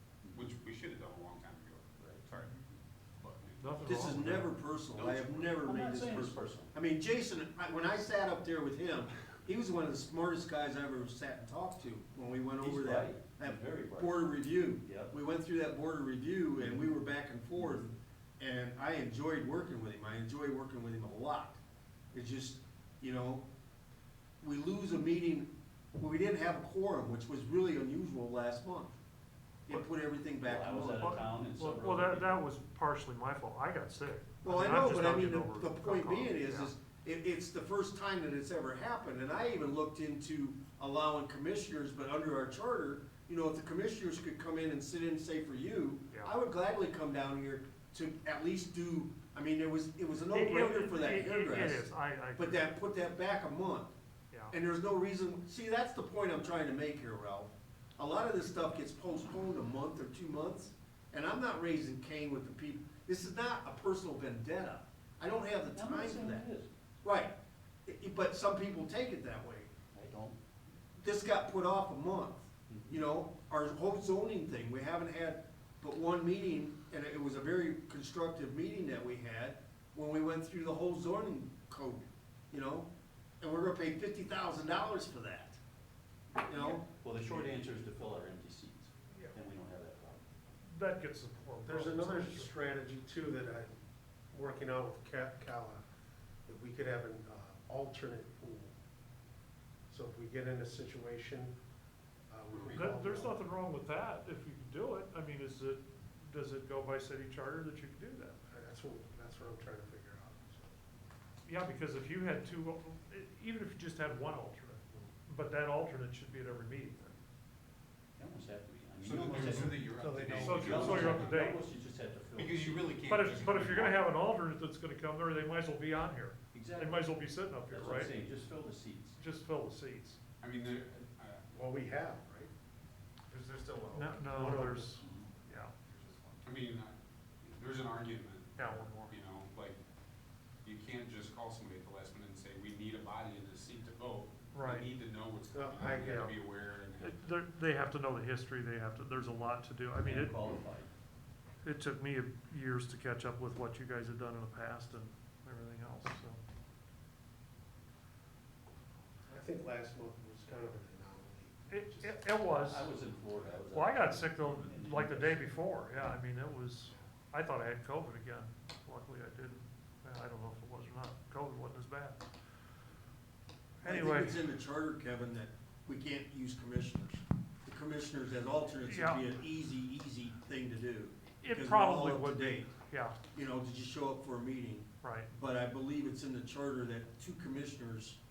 which we should have done a long time ago. Sorry. But we- Nothing This wrong is with that. never personal. I have never I'm made not this saying it's personal. personal. I mean, Jason, I- when I sat up there with him, he was one of the smartest guys I ever sat and talked to when we went He's over that, bright. He's that very bright. board review. Yep. We went through that board review and we were back and forth and I enjoyed working with him. I enjoy working with him a lot. It's just, you know, we lose a meeting, well, we didn't have a quorum, which was really unusual last month. It put everything back Well, I in was order. out of town and Well, several. well, other that, that people- was partially my fault. I got sick. Well, I mean, I'm know, just but now I mean, getting the, over the point cough. being is, Yeah. is it, it's the first time that it's ever happened, and I even looked into allowing commissioners, but under our charter, you know, if the commissioners could come in and sit in, say for you, Yeah. I would gladly come down here to at least do, I mean, there was, it was a It- it- no-brainer for it- that it- It hairdress. is, I, I. But agree. that, put that back a month, Yeah, and there's no reason, see, that's the point I'm trying to make here, Ralph. A lot of this stuff gets postponed a month or two months, and I'm not raising Cain with the people. This is not a personal vendetta. I don't have the I'm not time for saying that. it is. Right, I- I- but some people take it that way. I don't. This got put off a month, you know, our whole zoning thing, we haven't had but one meeting, and it was a very constructive meeting that we had when we went through the whole zoning code, you know, and we're gonna pay fifty thousand dollars for that, you know? Well, the short answer is to fill our empty seats, Yeah. and we don't have that problem. that gets support. There's another strategy too that I'm working out with Cap Cala, that we could have an uh, alternate pool. So if we get in a situation, uh, we can. That, there's nothing wrong with that, if you can do it. I mean, is it, does it go by city charter that you can do that? That's what, that's what I'm trying to figure out. so. Yeah, because if you had two, al- even if you just had one alternate, but that alternate should be at every meeting then. They almost have to be. I mean, So you that almost they- so have- that you're So up they to know. date. So- you so almost you're up have to- to date. Almost you just have to fill. the Because you seat. really can't. But if, just but if you're gonna walk. have an alternate that's gonna come there, they might as well be on here. They Exactly. might as well be sitting up here, That's what right? I'm saying, just fill the seats. Just fill the seats. I mean, there, uh, Well, we have, right? Because there's still Oh, No, no, there's, yeah, I mean, I- there's an argument. Yeah, one more. You know, like, you can't just call somebody at the last minute and say, we need a body in this seat to vote. Right. We need to know what's No, coming, I we have to get be aware and. It- they're, they have to know the history, they have to, there's a lot to do. I mean, it, Qualified. it took me years to catch up with what you guys had done in the past and everything else, so. I think last month was kind of an anomaly. It, it, it was, I was in Florida. I was well, I out got there. sick though, And- like the day before, yeah, I mean, it was, I thought I had COVID again. Luckily, I didn't. Well, I don't know if it was or not. COVID wasn't as bad. I Anyway. think it's in the charter, Kevin, that we can't use commissioners. The commissioners as alternates would Yeah. be an easy, easy thing to do. It because we're all probably up to would be, date. yeah, You know, did you show up for a meeting? right, But I believe it's in the charter that two commissioners